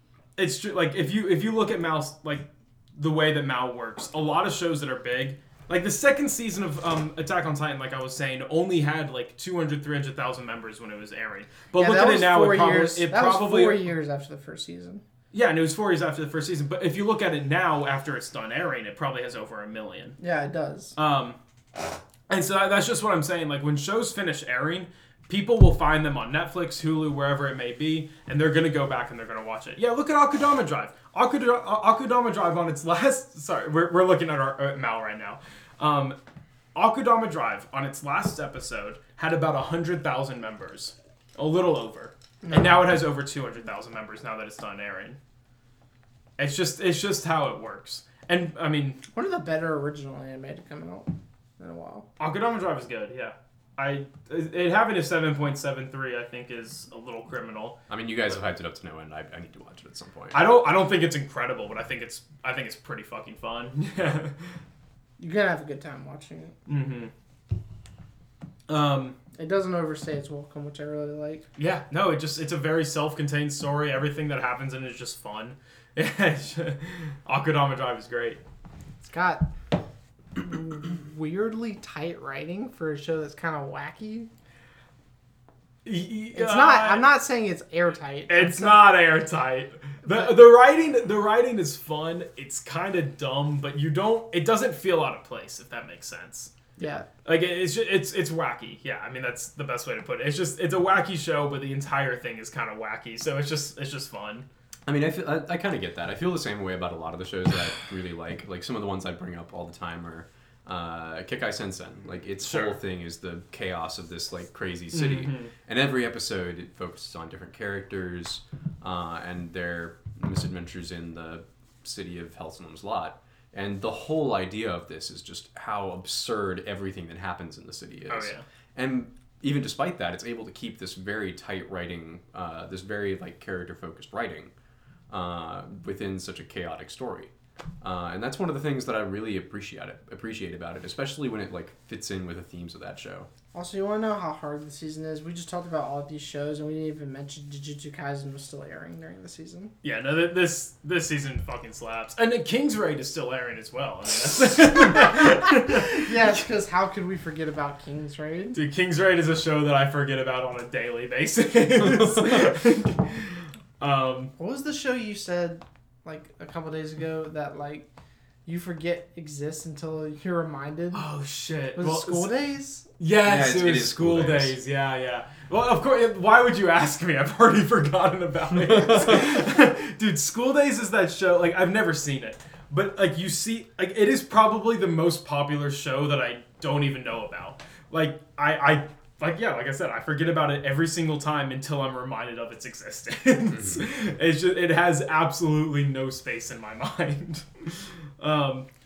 it's true. Like if you if you look at Mal like the way that Mal works, a lot of shows that are big, like the second season of um, Attack on Titan, like I was saying, only had like 200, 300,000 members when it was airing. But Yeah, look that at it was now, four it probably, years. it that probably was four years after the first season. yeah, and it was four years after the first season. But if you look at it now, after it's done airing, it probably has over a million. Yeah, it does. Um, and so that, that's just what I'm saying. Like when shows finish airing, people will find them on Netflix, Hulu, wherever it may be, and they're gonna go back and they're gonna watch it. Yeah, look at Akudama Drive. Akuda- Akudama Drive on its last. Sorry, we're, we're looking at our at Mal right now. Um, Akudama Drive on its last episode had about hundred thousand members, a little over, and now it has over two hundred thousand members now that it's done airing. It's just it's just how it works. And I mean, One of the better original anime to come out in a while. Akadama Drive is good, yeah. I it it having a seven point seven three, I think, is a little criminal. I mean, you guys have hyped it up to no end. I, I need to watch it at some point. I don't I don't think it's incredible, but I think it's I think it's pretty fucking fun. You're gonna have a good time watching it. mm-hmm. Um. It doesn't overstay its welcome, which I really like. Yeah. No. It just it's a very self contained story. Everything that happens in it is just fun. Akadama Drive is great. It's got weirdly tight writing for a show that's kind of wacky. It's not. I'm not saying it's airtight. uh, It's I'm not airtight. The, the writing the writing is fun. It's kind of dumb, but you don't. It doesn't feel out of place if that makes sense. Yeah. Like it- it's just, it's it's wacky. Yeah, I mean that's the best way to put it. It's just it's a wacky show, but the entire thing is kind of wacky. So it's just it's just fun. I mean, I, feel, I, I kind of get that. I feel the same way about a lot of the shows that I really like. Like some of the ones I bring up all the time are uh, Kekai Sensen. Like its Sure. Mm-hmm. whole thing is the chaos of this like crazy city, and every episode it focuses on different characters uh, and their misadventures in the city of Helsingham's Lot. And the whole idea of this is just how absurd everything that happens in the city is. Oh yeah. And even despite that, it's able to keep this very tight writing, uh, this very like character focused writing uh, within such a chaotic story. Uh, and that's one of the things that I really appreciate it, appreciate about it, especially when it like fits in with the themes of that show. Also, you want to know how hard the season is? We just talked about all of these shows, and we didn't even mention Jujutsu Kaisen was still airing during the season. Yeah, no, th- this this season fucking slaps, and the King's Raid is still airing as well. I mean, that's- yes, because how could we forget about King's Raid? Dude, King's Raid is a show that I forget about on a daily basis. um, What was the show you said like a couple days ago that like you forget exists until you're reminded? oh shit! Was Well, it School Days? Yes, Yeah, it, it- it was is school school days. days. Yeah, yeah. Well, of course. Why would you ask me? I've already forgotten about it. Dude, school days is that show. Like I've never seen it, but like you see, like it is probably the most popular show that I don't even know about. Like I, I. Like yeah, like I said, I forget about it every single time until I'm reminded of its existence. it's just it has absolutely no space in my mind. Um,